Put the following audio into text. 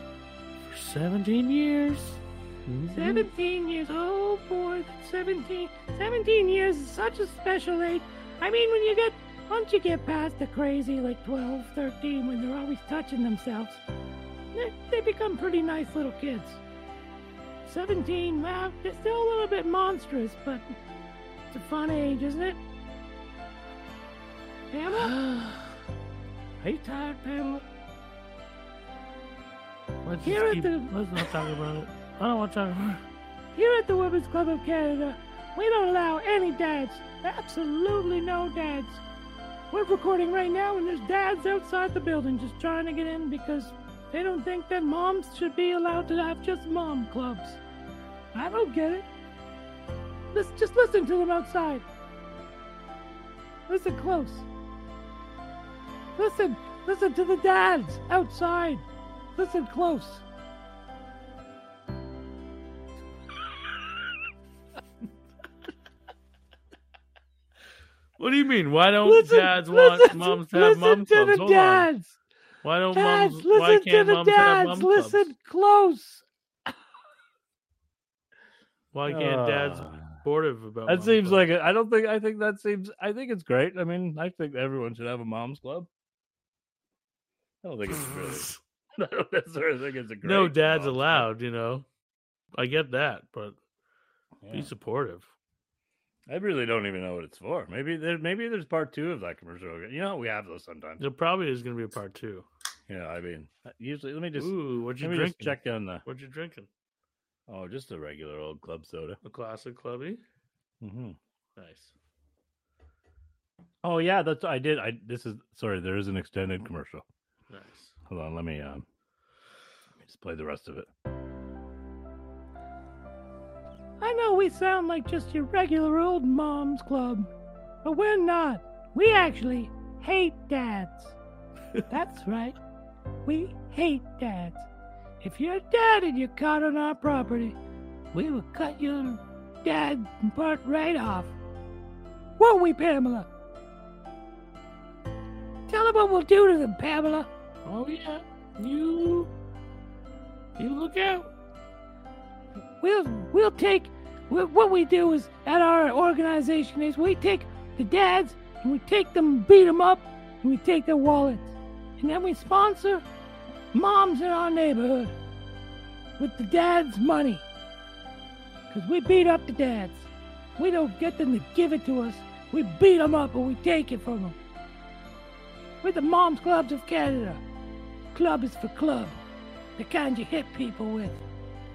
for 17 years. Mhm. 17 years. Oh boy, 17. 17 years is such a special age. I mean, when you get, once you get past the crazy, like 12, 13, when they're always touching themselves, they, they become pretty nice little kids. 17, well, they're still a little bit monstrous, but it's a fun age, isn't it? Pamela? Are you tired, Pamela? Let's, Here at just keep, the- let's not talk about it. I don't want to talk about it. Here at the Women's Club of Canada, we don't allow any dads. Absolutely no dads. We're recording right now, and there's dads outside the building just trying to get in because they don't think that moms should be allowed to have just mom clubs. I don't get it. Let's just listen to them outside. Listen close. Listen, listen to the dads outside. Listen close. What do you mean? Why don't Listen- dads want listen- moms to have mom listen to clubs? the Hold on. dads. Why don't Dads, moms? Why listen to can't the moms have dads. mom clubs? Listen close. Why can't dads be Ah. supportive about? That mom seems like clubs? a, I don't think I think that seems I think it's great. I mean, I think everyone should have a mom's club. I don't think it's really. I don't necessarily think it's a great. no dads mom's club. allowed. You know, I get that, but Yeah. be supportive. I really don't even know what it's for. Maybe there maybe there's part two of that commercial. You know, we have those sometimes. There probably is going to be a part two. You know, I mean, uh, usually let me just Ooh, what you let me drinking? just check on the What you drinking? oh, just a regular old club soda. A classic clubby. hmm Nice. Oh yeah, that's I did. I this is sorry. There is an extended commercial. Nice. Hold on, let me um let me just play the rest of it. I know we sound like just your regular old mom's club, but we're not. We actually hate dads. That's right. We hate dads. If you're a dad and you're caught on our property, we will cut your dad part right off. Won't we, Pamela? Tell them what we'll do to them, Pamela. Oh yeah, you. You look out. We'll we'll take we what we do is at our organization is we take the dads and we take them beat them up and we take their wallets and then we sponsor moms in our neighborhood with the dads' money because we beat up the dads. We don't get them to give it to us. We beat them up and we take it from them. We're the Moms Clubs of Canada. Club is for club, the kind you hit people with